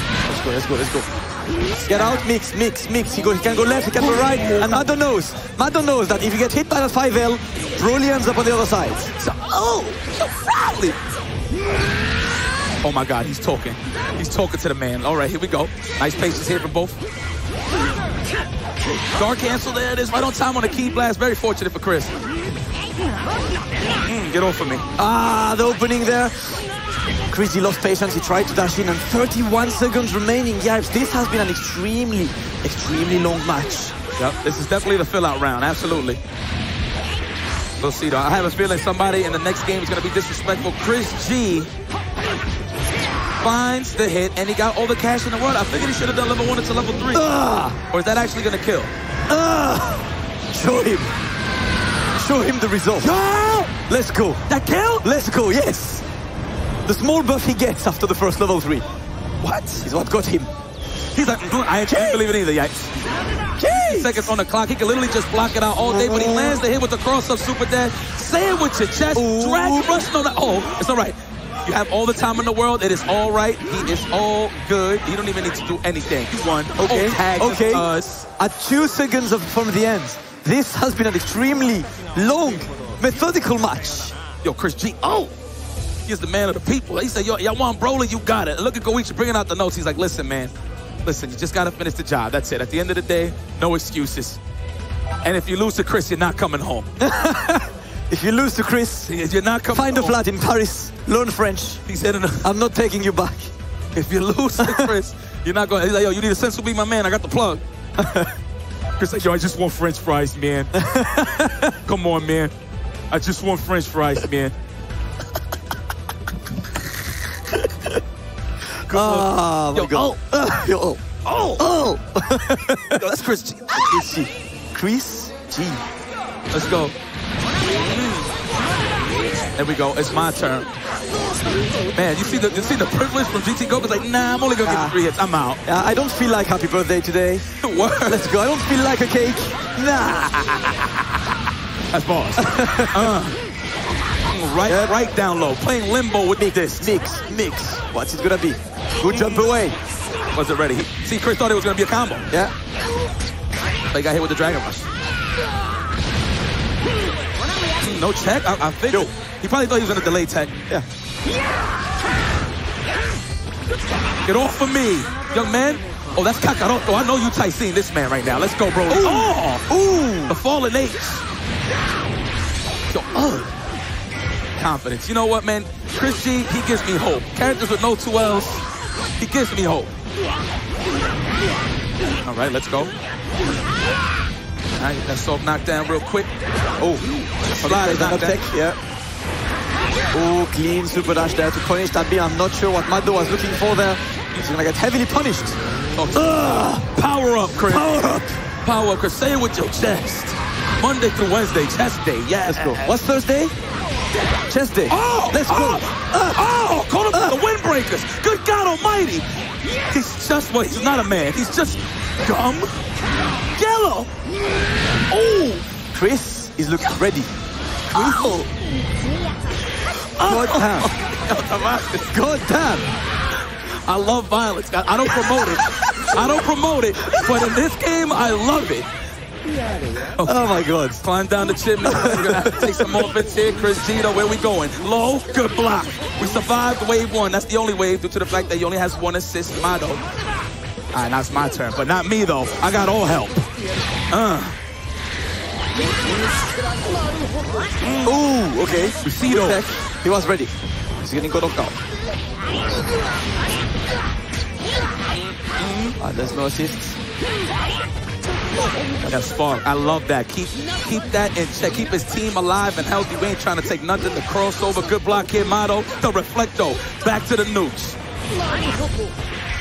Let's go, let's go, let's go. Get out, mix, mix, mix. He, go, he can go left, he can go right. And Maddo knows. Maddo knows that if you get hit by that 5L, Broly ends up on the other side. So, oh, so Riley. Oh my God, he's talking. He's talking to the man. All right, here we go. Nice patience here from both. Guard cancel, there it is, right on time on the ki blast. Very fortunate for Chris. Mm, get off of me. Ah, the opening there. Chris, he lost patience. He tried to dash in, and 31 seconds remaining. Yeah, this has been an extremely, extremely long match. Yep, this is definitely the fill-out round, absolutely. We'll see, though. I have a feeling somebody in the next game is going to be disrespectful. Chris G finds the hit, and he got all the cash in the world. I figured he should have done level one into level three. Ah, Or is that actually going to kill? ah. Show him. Show him the result. Let's go. That kill? Let's go, yes. The small buff he gets after the first level 3 What? is what got him. He's like, "Mm, I can't believe it either, yikes. Jeez. Seconds on the clock. He can literally just block it out all day, but he lands the hit with the cross-up super dash. Say it with your chest. Ooh. Drag rushing on the... Oh, it's all right. You have all the time in the world. It is all right. He is all good. You don't even need to do anything. He won. Okay, Oh, tag okay. us. At two seconds of, from the end, this has been an extremely long, methodical match. Yo, Chris G. Oh! He's the man of the people. He said, yo, y'all want Broly, you got it. Look at Goichi bringing out the notes. He's like, listen, man. Listen, you just got to finish the job. That's it. At the end of the day, no excuses. And if you lose to Chris, you're not coming home. If you lose to Chris, You're not coming find a flat in Paris, learn French. He said, a- I'm not taking you back. if you lose to Chris, you're not going. He's like, yo, you need a sense to be my man. I got the plug. Chris like, yo, I just want French fries, man. Come on, man. I just want French fries, man. My Yo, God. Ah, yo, oh. Oh, Oh. yo, that's Chris G. Chris G. Chris G. Let's go. There we go. It's my turn. Man, you see the you see the privilege from GT Go? It's like, nah, I'm only gonna Ah. get three hits. I'm out. Uh, I don't feel like happy birthday today. Word. Let's go. I don't feel like a cake. Nah. That's boss. uh. Right, Yep. right down low. Playing limbo with this. Mix, mix. What's it gonna be? Good jump away. Was it ready? See, Chris thought it was gonna be a combo. Yeah. They got hit with the Dragon Rush. No check. I, I figured. He probably thought he was gonna delay tech. Yeah. Get off of me, young man. Oh, that's Kakaroto. I know you tight seeing this man right now. Let's go, bro. Oh, Ooh. the fallen H. Yo, uh. Confidence. You know what, man? Chris G, he gives me hope. Characters with no two L's, he gives me hope. All right, let's go. All right, that soft knockdown real quick. Oh, up knockdown. tech, yeah. Oh, clean super dash there to punish that beam. I'm not sure what Maddo was looking for there. He's gonna get heavily punished. Oh, power up, Chris. Power up. Power up, Chris. Say it with your chest. Monday through Wednesday, chest day. Yeah. Let's go. What's Thursday? Chest day. Oh, Let's go. Oh, oh call him the windbreakers. Good God Almighty. He's just what? He's not a man. He's just dumb, yellow. Oh, Chris is looking ready. oh. God damn. oh. God damn. I love violence. I I don't promote it. I don't promote it. But in this game, I love it. Oh my God. Climb down the chimney. We're gonna have to take some offense here. Chris Gito, where we going? Low, good block. We survived wave one. That's the only wave due to the fact that he only has one assist. Maddo. All right, now it's my turn, but not me though. I got all help. Uh, Ooh, okay. Lucido. Good. He was ready. He's getting got off guard. Ah, there's no assists. That spark. I love that. Keep keep that in check. Keep his team alive and healthy. We ain't trying to take nothing. The crossover. Good block here, Maddo. The reflecto. Back to the nukes.